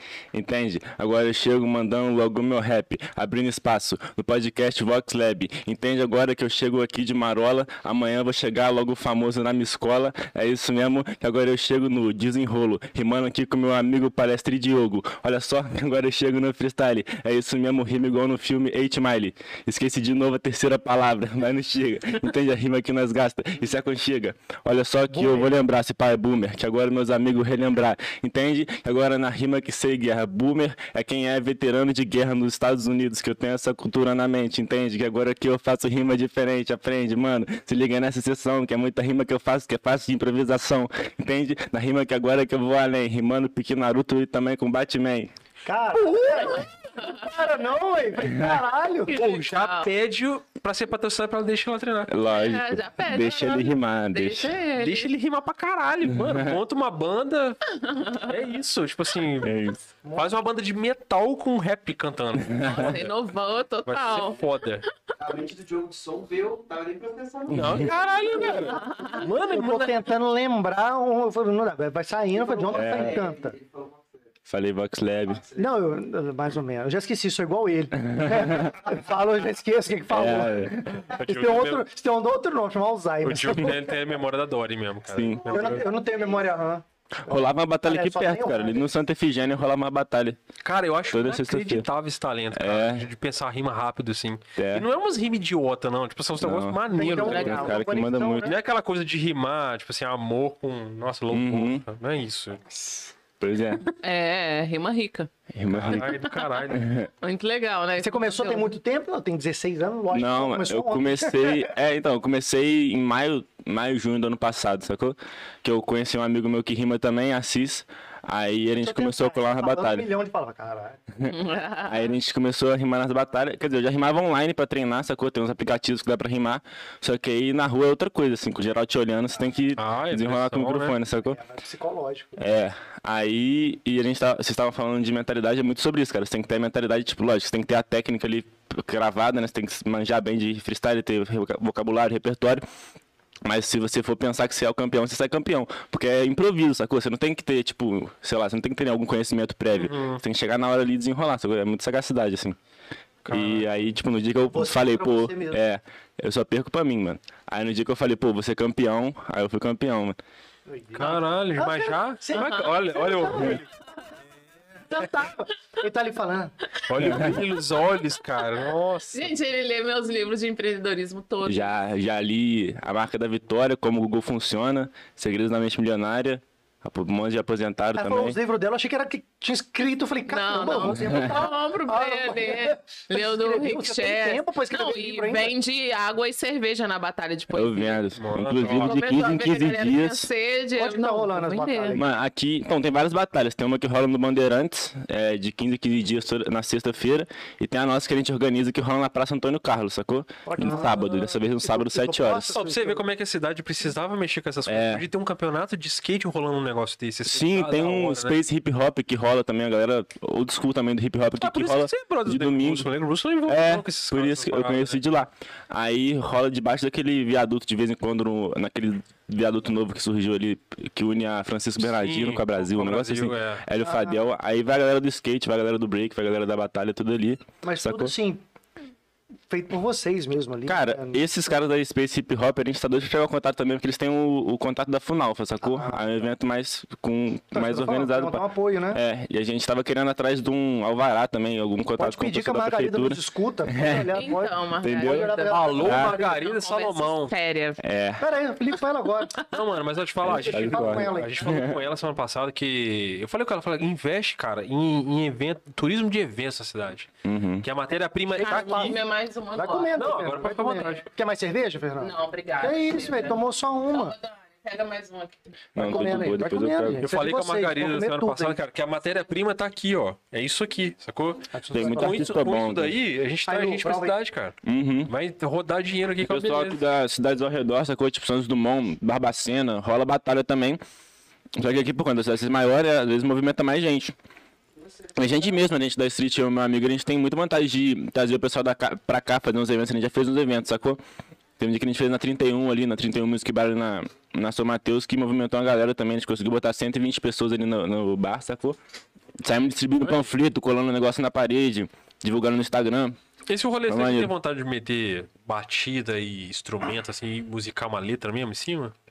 Entende? Agora eu chego mandando logo meu rap, abrindo espaço no podcast Vox Lab. Entende agora que eu chego aqui de marola, amanhã eu vou chegar logo famoso na minha escola. É isso mesmo, que agora eu chego no desenrolo, rimando aqui com meu amigo palestre Diogo. Olha só, que agora eu chego no freestyle. É isso mesmo, rima igual no filme 8 Mile. Esqueci de novo a terceira palavra, mas não chega. Entende a rima que nós gasta e se aconchega. Olha só que eu vou lembrar, se pai é boomer, que agora meus amigos relembrar. Entende? Agora na rima que sei guerra, boomer é quem é veterano de guerra nos Estados Unidos, que eu tenho essa cultura na mente, entende? Que agora que eu faço rima diferente, aprende, mano. Se liga nessa sessão, que é muita rima que eu faço, que é fácil de improvisação, entende? Na rima que agora que eu vou além, rimando pequeno Naruto e também com Batman. Cara, cara não, ué. Caralho. é Pô, já pede o- pra ser patrocinado, pra ela deixa ela treinar. É Lógico. já pede, deixa né? ele rimar, deixa. Deixa ele. Deixa ele rimar pra caralho, mano. Monta uma banda. É isso. Tipo assim, É isso. faz uma banda de metal com rap cantando. Nossa, inovou Vai total. ser foda. A mente do jogo de som veio, não tava nem processando. Não, Não, caralho, cara. Mano, Eu tô mano. tentando lembrar. Um... eu falei, não dá, Vai saindo, eu falei, de onde É. sai canta? Ele falou uma coisa. Falei Vox Lab. Não, eu, mais ou menos. Eu já esqueci, sou igual ele. eu falo, eu já esqueço o que, que falou. É, Isso tem, outro, isso tem um outro nome, chama O Alzheimer. Diogo deve ter a memória da Dory mesmo, cara. Sim. Eu não, eu não tenho memória RAM. rolava uma batalha aqui Olha, só tem perto, um, cara. né? Ali no Santa Efigênia rolava uma batalha. Cara, eu acho Toda inacreditável esse talento, cara. É. De de pensar rima rápido, assim. É. E não é umas rimas idiota, não. Tipo, são uns negócios Não. maneiros, Então, tá Tem legal. um ligado? cara que manda Conexão, muito. Não é aquela coisa de rimar, tipo assim, amor com. Nossa, loucura. Uhum. cara. Não é isso. Pois é. É, é, rima rica. Rima rica. Caralho do caralho. né? Muito legal, né? Você começou tem muito tempo? Não, tem 16 anos, lógico. Não, começou eu ontem. comecei. É, então, eu comecei em maio, maio, junho do ano passado, sacou? Que eu conheci um amigo meu que rima também, Assis. Aí a gente começou a colar na Falando Um batalha. milhão de palavras, caralho. Aí a gente começou a rimar nas batalhas. Quer dizer, eu já rimava online pra treinar, sacou? Tem uns aplicativos que dá pra rimar. Só que aí na rua é outra coisa, assim, com o geral te olhando, você tem que Ah, é desenrolar com o pressão, né? microfone, sacou? É, mas é psicológico. É, aí, e a gente tava, vocês estavam falando de mentalidade, é muito sobre isso, cara. Você tem que ter a mentalidade, tipo, lógico, você tem que ter a técnica ali cravada, né? Você tem que se manjar bem de freestyle, ter voca- vocabulário, repertório. Mas se você for pensar que você é o campeão, você sai campeão. Porque é improviso, sacou? Você não tem que ter, tipo, sei lá, você não tem que ter algum conhecimento prévio. Você tem que chegar na hora ali e desenrolar, sacou? É muita sagacidade, assim. E aí, tipo, no dia que eu Você falei, pra pô, você mesmo. é, eu só perco pra mim, mano. Aí no dia que eu falei, pô, você é campeão, aí eu fui campeão, mano. Caralho, mas já? Sim. Como é que- Olha, olha o brilho. Então tá, ele tá ali falando. Olha o brilho nos olhos, cara. Nossa. Gente, ele lê meus livros de empreendedorismo todos. Já, já li A Marca da Vitória, Como o Google Funciona, Segredos da Mente Milionária, apo- um monte de aposentado Tá Ela falou também. os livros dela, eu achei que era que tinha escrito. Eu falei, Não, caramba, não. você é vai Eu compro pra Ah, não. ele. Leu do Escreveu? Rick Você tem Chess. tempo pra escrever Não, livro e ainda? vende água e cerveja na batalha de Eu poesia. vendo. Mano, Inclusive ó. de 15 em Começou a ver que a 15 galera tinha dias. sede, Onde que eu, tá não, rolando vou as vender. batalhas? Mano, aqui. Então, tem várias batalhas. Tem uma que rola no Bandeirantes, é, de 15 em 15 dias toda- na sexta-feira. E tem a nossa que a gente organiza que rola na Praça Antônio Carlos, sacou? No sábado, dessa vez no sábado, Ficou- 7 ficou horas. próximo? Só pra você ver como é que a cidade precisava mexer com essas coisas. É. Podia ter um campeonato de skate rolando um negócio desse. assim, Sim, da- tem da um hora, né? Space Hip Hop que rola também, a galera old school também do hip hop que, Ah, por que isso rola que você é brother de do domingo. Russo, né? O Russo não envolve É, não com esses por caras, isso que essas eu paradas, conheci né? de lá. Aí rola debaixo daquele viaduto de vez em quando, no- naquele viaduto novo que surgiu ali, que une a Francisco Bernardino Sim, com a Brasil, com um a negócio Brasil, é. assim. Hélio Ah. Fadel, aí vai a galera do skate, vai a galera do break, vai a galera da batalha, tudo ali. Mas tudo sacou? assim, feito por vocês mesmo ali. Cara, né? esses caras da Space Hip Hop, a gente tá doido pra pegar o contato também, porque eles têm o, o contato da Funalfa, sacou? Ah, Aí é um evento mais, com, Tá, mais você tá falando, organizado. tem que dar pra- um apoio, né? É, e a gente tava querendo atrás de um alvará também, algum contato Pode com o pedir que a pessoal da Margarida prefeitura. nos escuta. Pode olhar, pode. Então, Entendeu? Margarida. Olha, Alô, Ah. Margarida uma Salomão. conversa Séria. É, Pera aí, eu ligo pra ela agora. Não, mano, mas eu te falar, a gente, Tá de Fala com boa. ela aí. a gente falou com ela semana passada que. Eu falei com ela, falei, investe, cara, em, em evento, turismo de eventos na cidade. Uhum. Que a matéria-prima tá Cara, aqui. é mais uma Vai cola. comendo. Não, Fernando, agora vai pode ficar à comendo. vontade. Quer mais cerveja, Fernando? Não, obrigada. Que isso, velho, tomou só uma. Pega mais uma aqui. não, tudo comendo aí, vai bom, depois eu comendo, pego. gente. Eu Isso é de falei com a vocês, vou Margarida comer semana tudo, passada, hein? cara, que a matéria-prima tá aqui, ó. É isso aqui, sacou? Tem muito Com artista isso, com bom, isso daí, a gente tá Aí, a Lu, gente pra prova aí. cidade, cara. Vai rodar dinheiro aqui O com a pessoal aqui Então, beleza. das cidades ao redor, sacou? Tipo Santos Dumont, Barbacena, rola batalha também. Só que aqui, por conta das cidades maiores, às vezes movimenta mais gente. A gente mesmo, a gente da Street, eu e meu amigo, a gente tem muita vantagem de trazer o pessoal da cá, pra cá fazer uns eventos. A gente já fez uns eventos, sacou? Tem um dia que a gente fez na 31 ali, na 31 Music Bar ali na, na São Mateus, que movimentou uma galera também. A gente conseguiu botar 120 pessoas ali no, no bar, sacou? Saímos distribuindo panfleto, colando um negócio na parede, divulgando no Instagram. Esse rolê, Tá você tem maneiro. vontade de meter batida e instrumento, assim, e musicar uma letra mesmo em cima?